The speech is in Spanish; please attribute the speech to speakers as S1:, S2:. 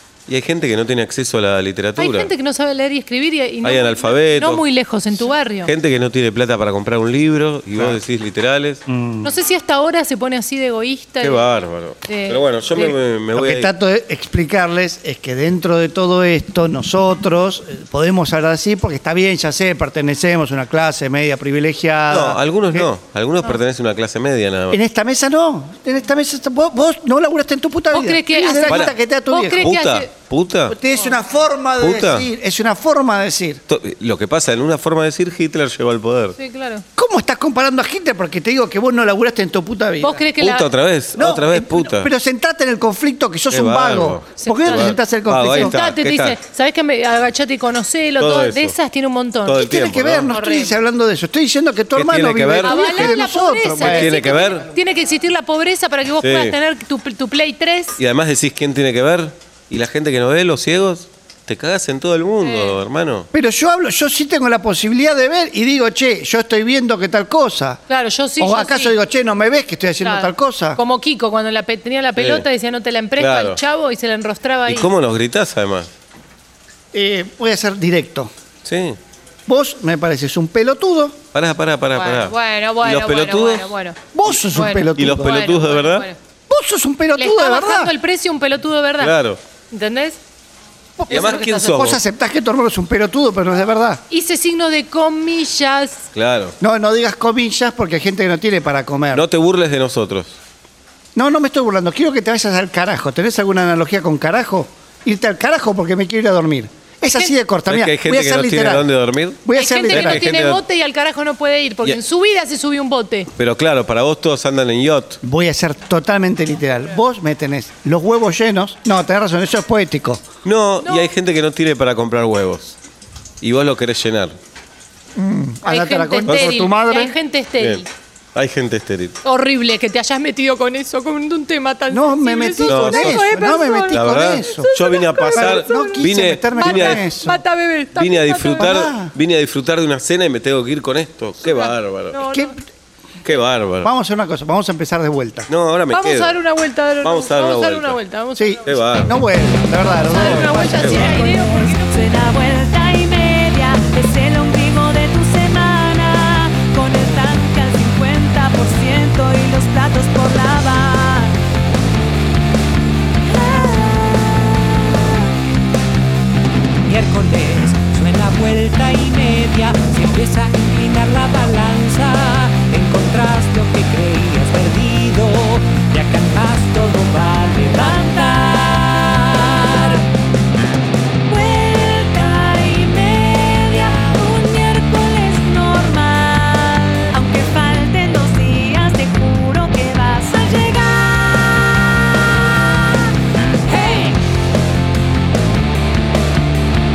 S1: y hay gente que no tiene acceso a la literatura.
S2: Hay gente que no sabe leer y escribir y, y no,
S1: Hay analfabetos.
S2: no muy lejos en tu barrio.
S1: Gente que no tiene plata para comprar un libro y vos decís literales.
S3: Mm.
S2: No sé si hasta ahora se pone así de egoísta.
S1: Qué
S2: y-
S1: bárbaro.
S2: de-
S1: Pero bueno, yo me,
S2: de-
S1: me- me
S3: lo
S1: voy a
S3: que
S1: ir.
S3: trato de explicarles es que dentro de todo esto nosotros eh, podemos hablar así porque está bien, ya sé, pertenecemos a una clase media privilegiada. Eh,
S1: No, algunos no. Algunos pertenecen a una clase media nada más.
S3: En esta mesa no, en esta mesa está- vos, vos no laburaste en tu puta
S2: ¿Vos
S3: vida.
S2: crees que
S3: Tenés
S2: hace-
S3: la
S1: Pará.
S3: guita que te da tu
S2: ¿Vos
S3: viejo.
S2: crees que
S1: ¿Puta?
S2: hace-
S1: ¿Puta?
S3: Porque Es una forma de
S1: ¿Puta?
S3: decir, es una forma de decir.
S1: To- Lo que pasa, en una forma de decir Hitler llegó al poder.
S2: Sí, claro.
S3: ¿Cómo estás comparando a Hitler? Porque te digo que vos no laburaste en tu puta vida.
S2: ¿Vos crees que
S1: Puta
S2: la,
S1: otra vez,
S3: No,
S1: otra vez
S3: eh,
S1: puta.
S3: Pero sentate en el conflicto que sos
S1: Qué
S3: un vago.
S1: vago.
S3: ¿Por qué no te
S2: Sentate.
S3: sentás en el
S1: Vago, ahí
S3: conflicto?
S1: está.
S2: Sentate, te
S1: ¿qué
S2: dice,
S1: tal?
S2: ¿sabés que me agachate y conocelo?
S1: Todo
S2: Todo-
S1: eso.
S2: de esas tiene un montón.
S1: Todo
S3: ¿Qué
S1: el
S3: tiene
S1: tiempo,
S3: que ver?
S1: ¿no?
S3: No, estoy dice- hablando de eso. Estoy diciendo que tu
S1: ¿Qué
S3: hermano
S1: tiene que
S3: vive
S1: ver?
S3: más
S1: Avalar
S3: viejo que
S2: Avalar la
S3: nosotros.
S2: pobreza.
S3: bueno.
S1: ¿Qué
S2: decir
S1: tiene que ver?
S2: Tiene, que existir la pobreza para que vos
S1: Sí.
S2: puedas tener tu, tu Play 3.
S1: Y además decís quién tiene que ver y la gente que no ve, los ciegos, te cagas en todo el mundo, hermano.
S3: Pero yo hablo, yo sí tengo la posibilidad de ver y digo, che, yo estoy viendo que tal cosa.
S2: Claro, yo sí.
S3: o
S2: yo
S3: acaso
S2: sí.
S3: digo, che, no me ves que estoy haciendo
S2: Claro.
S3: tal cosa.
S2: Como Kiko, cuando la pe- tenía la pelota, decía no te la empresto
S1: Claro.
S2: al chavo y se la enrostraba
S1: ¿Y
S2: ahí.
S1: cómo nos gritás además?
S3: Eh, voy a ser directo.
S1: Sí.
S3: Vos me pareces un pelotudo.
S1: Pará, pará, pará, pará.
S2: Bueno, bueno,
S1: ¿Y
S2: bueno,
S1: los
S2: bueno,
S1: pelotudos?
S2: bueno, bueno.
S3: Vos sos un
S2: Bueno.
S3: pelotudo.
S1: ¿Y los pelotudos de verdad?
S3: Vos sos un
S2: Le
S3: pelotudo
S2: está
S3: de
S2: bajando
S3: verdad.
S2: el precio un pelotudo de verdad.
S1: Claro.
S2: ¿Entendés?
S3: Vos,
S1: Y además,
S3: pensás que
S1: ¿quién
S3: estás-
S1: sos
S3: vos
S1: vos?
S3: aceptás que tu hermano es un pelotudo, pero no es de verdad.
S2: Hice signo de comillas.
S1: Claro.
S3: No, no digas comillas porque hay gente que no tiene para comer.
S1: No te burles de nosotros.
S3: No, no me estoy burlando. Quiero que te vayas al carajo. ¿Tenés alguna analogía con carajo? Irte al carajo porque me quiero ir a dormir. Es así de corta.
S1: ¿Sabés
S3: Mira,
S1: que hay
S3: voy a
S1: gente que
S3: ser
S1: no tiene
S3: literal.
S1: dónde dormir?
S3: Voy a
S2: Hay
S3: ser
S2: gente que
S3: literal.
S2: no
S1: Hay gente
S2: tiene
S1: de-
S2: bote y al carajo no puede ir, porque
S1: Y-
S2: en su vida se subió un bote.
S1: Pero claro, para vos todos andan en yacht.
S3: Voy a ser totalmente literal. Vos me tenés los huevos llenos. No, tenés razón, eso es poético.
S1: No,
S2: No.
S1: y hay gente que no tiene para comprar huevos. Y vos lo querés llenar.
S2: Hay
S3: Andate a la
S2: gente
S3: concha de
S2: estéril.
S3: tu madre.
S2: Hay gente estéril.
S1: Bien. Hay gente estéril.
S2: Horrible que te hayas metido con eso, con un tema tan
S3: No me
S2: sensible.
S3: metí
S2: Sos
S1: con
S2: un hijo
S1: eso,
S2: de
S3: no me
S2: persona.
S3: metí Y
S1: La
S3: con
S1: verdad,
S3: eso.
S1: yo vine a pasar,
S3: No quise
S1: vine,
S3: meterme
S1: vine
S3: con
S1: a,
S3: eso.
S2: Mata bebé. también
S1: vine
S2: mata
S1: a
S2: bebé.
S1: disfrutar,
S3: Pará.
S1: vine a disfrutar de una cena y me tengo que ir con esto. Qué bárbaro,
S2: No,
S3: ¿Qué-
S2: no.
S1: qué bárbaro.
S3: Vamos a hacer una cosa, vamos a empezar de vuelta.
S1: No, ahora me
S2: Vamos
S1: quedo.
S2: a dar una vuelta. ahora
S1: Vamos a dar una vuelta.
S2: Vamos a
S3: Sí,
S2: dar
S1: Qué bárbaro.
S3: no vuelvas, de verdad. no
S2: una vuelta. Vamos a dar una
S3: vuelvas.
S2: vuelta sin aireo, porque no-
S4: Suena vuelta y media, es el ombligo de tu semana. Con el tanque al 50% y los platos por lavar.
S5: miércoles suena vuelta y media, se empieza a inclinar la balanza, encontrás lo que creías perdido, ya cantás todo va a levantar.
S4: Vuelta y media, un miércoles normal. Aunque falten dos días, te juro que vas a llegar. ¡Hey!